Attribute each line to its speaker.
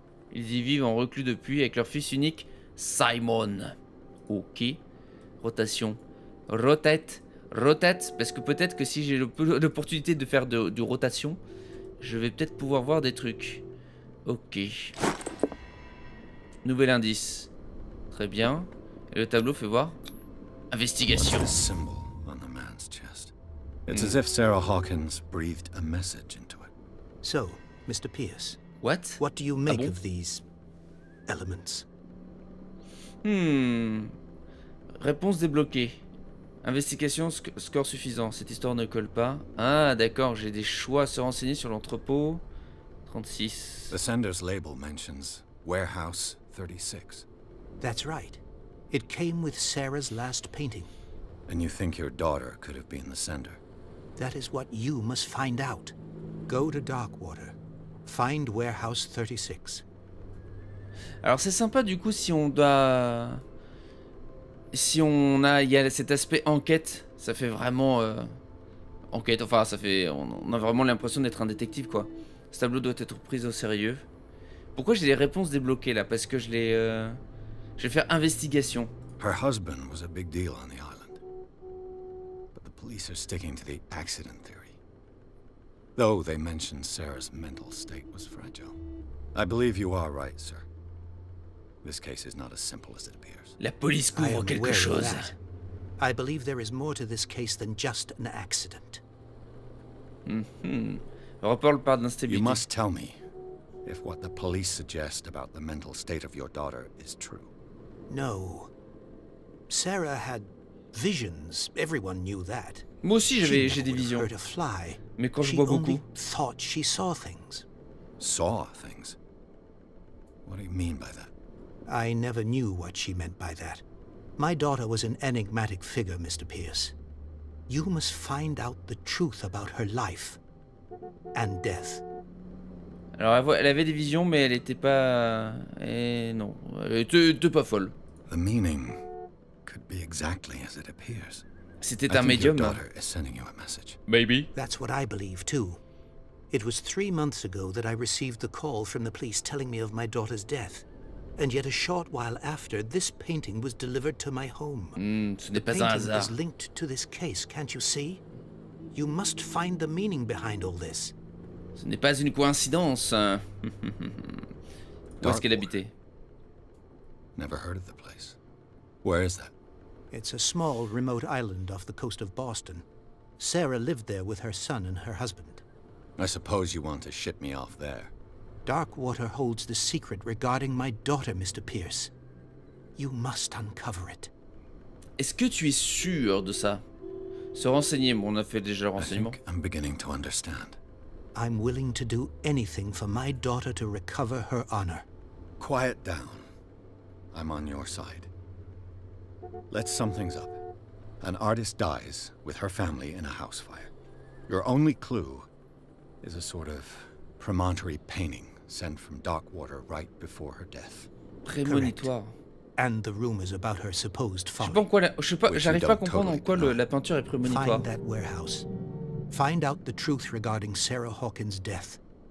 Speaker 1: Ils y vivent en reclus depuis avec leur fils unique, Simon. Ok. Rotation. Rotate. rotate, parce que peut-être que si j'ai l'op- l'opportunité de faire de, du rotation, je vais peut-être pouvoir voir des trucs. Ok. Nouvel indice. Très bien. Et le tableau fait voir. Investigation.
Speaker 2: It's as if Sarah Hawkins breathed a message into it.
Speaker 3: So, Mr. Pierce,
Speaker 1: What?
Speaker 3: what do you make
Speaker 1: bon?
Speaker 3: of these elements?
Speaker 1: Hmm. Réponse débloquée. Investigation, sc- score suffisant. Cette histoire ne colle pas. Ah, d'accord, j'ai des choix à se renseigner sur l'entrepôt. 36.
Speaker 2: The sender's label mentions Warehouse 36.
Speaker 3: That's right. It came with Sarah's last painting.
Speaker 2: And you think your daughter could have been the sender?
Speaker 3: That is what you must find out. Go to Darkwater. Find Warehouse 36.
Speaker 1: Alors c'est sympa du coup si on doit... Si on a... Y a cet aspect enquête, ça fait vraiment... euh, Enquête, enfin ça fait... On on a vraiment l'impression d'être un détective quoi. Ce tableau doit être pris au sérieux. Pourquoi j'ai les réponses débloquées là? Parce que je les... euh, Je vais faire investigation.
Speaker 2: Her husband was a big deal on the island. But the police are sticking to the accident theory. Though they mention Sarah's mental state was fragile. I believe you are right, sir. This case is not as simple as it appears.
Speaker 1: La police
Speaker 3: I
Speaker 1: couvre quelque chose.
Speaker 3: I believe there is more to this case than just an accident.
Speaker 1: Hmm. Le rapport parle
Speaker 2: You must tell me if what the police suggest about the mental state of your daughter is true.
Speaker 3: No. Sarah had visions. Everyone knew that.
Speaker 1: Moi aussi
Speaker 3: She
Speaker 1: j'avais j'ai des visions.
Speaker 3: hurt a fly.
Speaker 1: Mais quand je
Speaker 3: She
Speaker 1: bois
Speaker 3: only
Speaker 1: beaucoup.
Speaker 3: thought she saw things.
Speaker 2: Saw things? What do you mean by that?
Speaker 3: I never knew what she meant by that. My daughter was an enigmatic figure, Mr. Pierce. You must find out the truth about her life and death.
Speaker 1: Alors elle, voit- elle avait des visions mais elle était pas... Et non, elle était, était pas folle.
Speaker 2: The meaning could be exactly as it appears.
Speaker 1: C'était
Speaker 2: I
Speaker 1: un
Speaker 2: think your
Speaker 1: médium.
Speaker 2: daughter is sending you a message.
Speaker 1: Maybe.
Speaker 3: That's what I believe, too. It was three months ago that I received the call from the police telling me of my daughter's death. And yet a short while after, this painting was delivered to my home.
Speaker 1: Hmm, ce n'est
Speaker 3: The
Speaker 1: pas un
Speaker 3: painting is linked to this case, can't you see? You must find the meaning behind all this.
Speaker 1: Ce n'est pas une coïncidence. hein. Où est-ce qu'elle habitait
Speaker 2: Never heard of the place. Where is that?
Speaker 3: It's a small, remote island off the coast of Boston. Sarah lived there with her son and her husband.
Speaker 2: I suppose you want to ship me off there.
Speaker 3: Darkwater holds the secret regarding my daughter, Mr. Pierce. You must uncover it.
Speaker 1: Est-ce que tu es sûr de ça Se renseigner, bon, on a fait déjà le
Speaker 2: I
Speaker 1: renseignement.
Speaker 2: I'm beginning to understand.
Speaker 3: I'm willing to do anything for my daughter to recover her honor.
Speaker 2: Quiet down. I'm on your side. Let's sum things up. An artist dies with her family in a house fire. Your only clue is a sort of promontory painting sent from Darkwater right before her death.
Speaker 1: Prémonitoire.
Speaker 3: And the rumors about her supposed
Speaker 1: Je sais pas en
Speaker 3: folly.
Speaker 1: quoi la- je sais pas, j'arrive pas à
Speaker 2: don't
Speaker 1: comprendre en
Speaker 2: totally
Speaker 1: quoi le- la peinture est prémonitoire.
Speaker 3: Find that warehouse. Find out the truth regarding Sarah Hawkins' death.